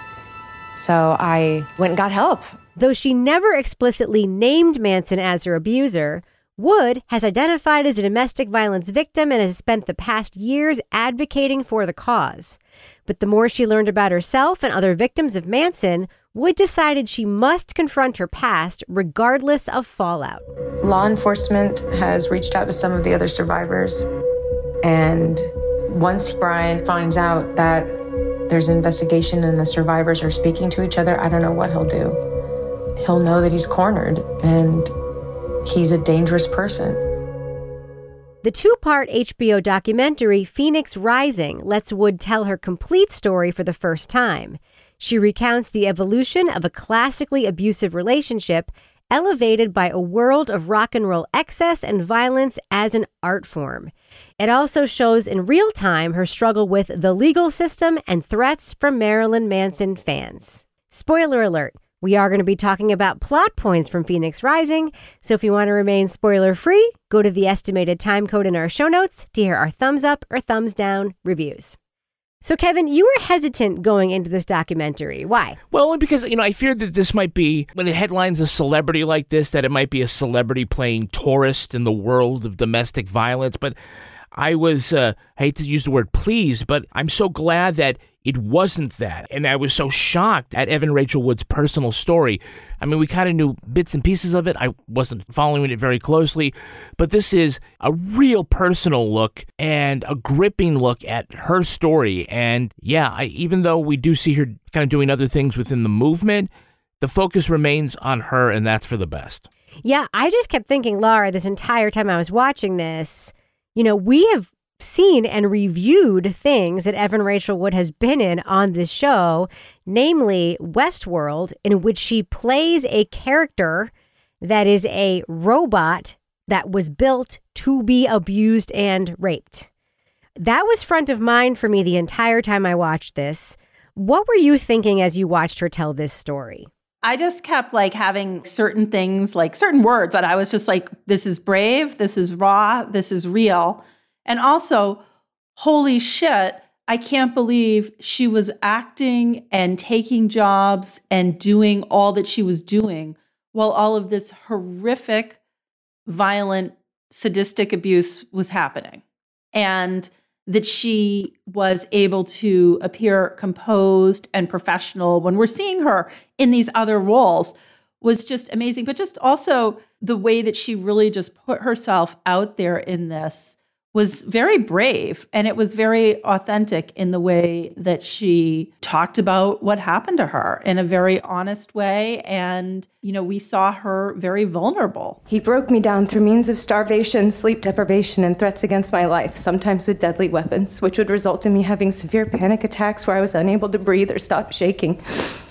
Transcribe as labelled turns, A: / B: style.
A: So I went and got help.
B: Though she never explicitly named Manson as her abuser, Wood has identified as a domestic violence victim and has spent the past years advocating for the cause. But the more she learned about herself and other victims of Manson, Wood decided she must confront her past regardless of fallout.
A: Law enforcement has reached out to some of the other survivors. And once Brian finds out that there's an investigation and the survivors are speaking to each other, I don't know what he'll do. He'll know that he's cornered and he's a dangerous person.
B: The two part HBO documentary Phoenix Rising lets Wood tell her complete story for the first time. She recounts the evolution of a classically abusive relationship elevated by a world of rock and roll excess and violence as an art form. It also shows in real time her struggle with the legal system and threats from Marilyn Manson fans. Spoiler alert. We are going to be talking about plot points from Phoenix Rising, so if you want to remain spoiler free, go to the estimated time code in our show notes to hear our thumbs up or thumbs down reviews. So, Kevin, you were hesitant going into this documentary. Why?
C: Well, because, you know, I feared that this might be, when it headlines a celebrity like this, that it might be a celebrity playing tourist in the world of domestic violence. But I was, uh, I hate to use the word pleased, but I'm so glad that it wasn't that. And I was so shocked at Evan Rachel Wood's personal story. I mean, we kind of knew bits and pieces of it. I wasn't following it very closely, but this is a real personal look and a gripping look at her story. And yeah, I, even though we do see her kind of doing other things within the movement, the focus remains on her, and that's for the best.
B: Yeah, I just kept thinking, Laura, this entire time I was watching this, you know, we have seen and reviewed things that Evan Rachel Wood has been in on this show, namely Westworld, in which she plays a character that is a robot that was built to be abused and raped. That was front of mind for me the entire time I watched this. What were you thinking as you watched her tell this story?
D: I just kept like having certain things, like certain words that I was just like, this is brave, this is raw, this is real. And also, holy shit, I can't believe she was acting and taking jobs and doing all that she was doing while all of this horrific, violent, sadistic abuse was happening. And that she was able to appear composed and professional when we're seeing her in these other roles was just amazing. But just also the way that she really just put herself out there in this was very brave and it was very authentic in the way that she talked about what happened to her in a very honest way and you know we saw her very vulnerable
E: He broke me down through means of starvation, sleep deprivation, and threats against my life, sometimes with deadly weapons, which would result in me having severe panic attacks where I was unable to breathe or stop shaking.